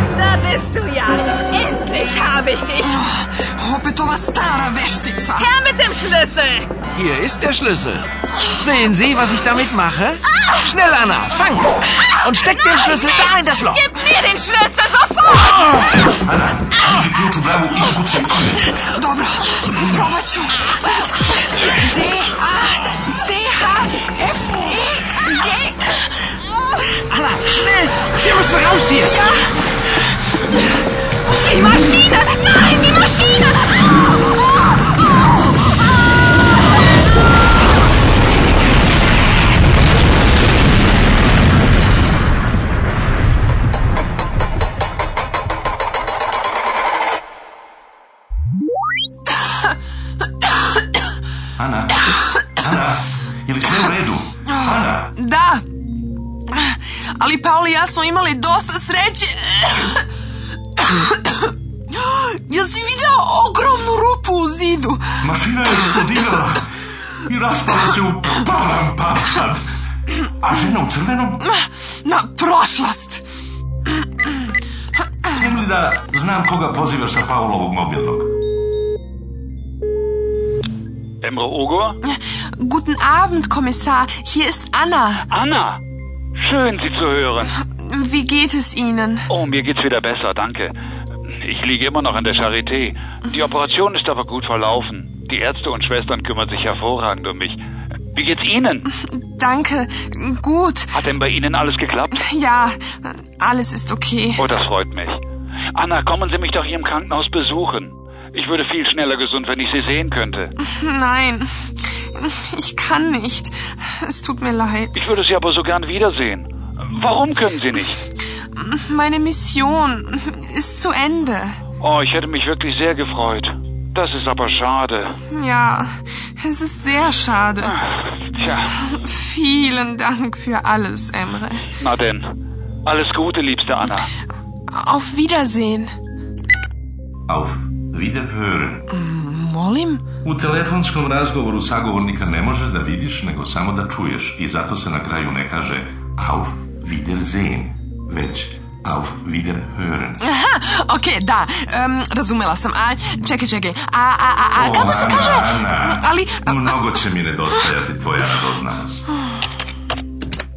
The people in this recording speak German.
Da bist du ja. Endlich habe ich dich. Oh, Opet ova stara veštica. Her mit dem Schlüssel. Hier ist der Schlüssel. Sehen Sie, was ich damit mache? Schnell, Anna, fang! Und steck den Schlüssel da in das Loch. Oh. Gib mir den Schlüssel sofort. Ana, uzmi ključ u glavu i kucaj kod. Dobro, probat ću. E D-A-C-H-F-E-G. Anna, schnell! Wir müssen raus hier! Die Maschine. Nein, die Maschine. Ana, Ana, je li sve u redu? Ana, Da. Ali Paul i ja smo imali dosta sreće. Jel si video ogromnu rupu u zidu? mašina je eksplodirala i raspala se u palan papad. A žena u crvenom? Na prošlost. Htjem li da znam koga pozivaš sa Paulovog mobilnog? Emre Ogur? Guten Abend, Kommissar. Hier ist Anna. Anna! Schön, Sie zu hören. Wie geht es Ihnen? Oh, mir geht's wieder besser, danke. Ich liege immer noch in der Charité. Die Operation ist aber gut verlaufen. Die Ärzte und Schwestern kümmern sich hervorragend um mich. Wie geht's Ihnen? Danke. Gut. Hat denn bei Ihnen alles geklappt? Ja, alles ist okay. Oh, das freut mich. Anna, kommen Sie mich doch hier im Krankenhaus besuchen. Ich würde viel schneller gesund, wenn ich Sie sehen könnte. Nein, ich kann nicht. Es tut mir leid. Ich würde Sie aber so gern wiedersehen. Warum können Sie nicht? Meine Mission ist zu Ende. Oh, ich hätte mich wirklich sehr gefreut. Das ist aber schade. Ja, es ist sehr schade. Tja. Vielen Dank für alles, Emre. Na denn, alles Gute, liebste Anna. Auf Wiedersehen. Auf Wiederhören. Molim? U telefonskom razgovoru sagovornika ne možeš da vidiš, nego samo da čuješ i zato se na kraju ne kaže auf Wiedersehen, već auf Wiederhören. Aha, okej, da, em, razumela sam. A, čekaj, čekaj, a, a, a, a kako se Ana, kaže? Ana, Ali, Mnogo će mi nedostajati tvoja radoznalost.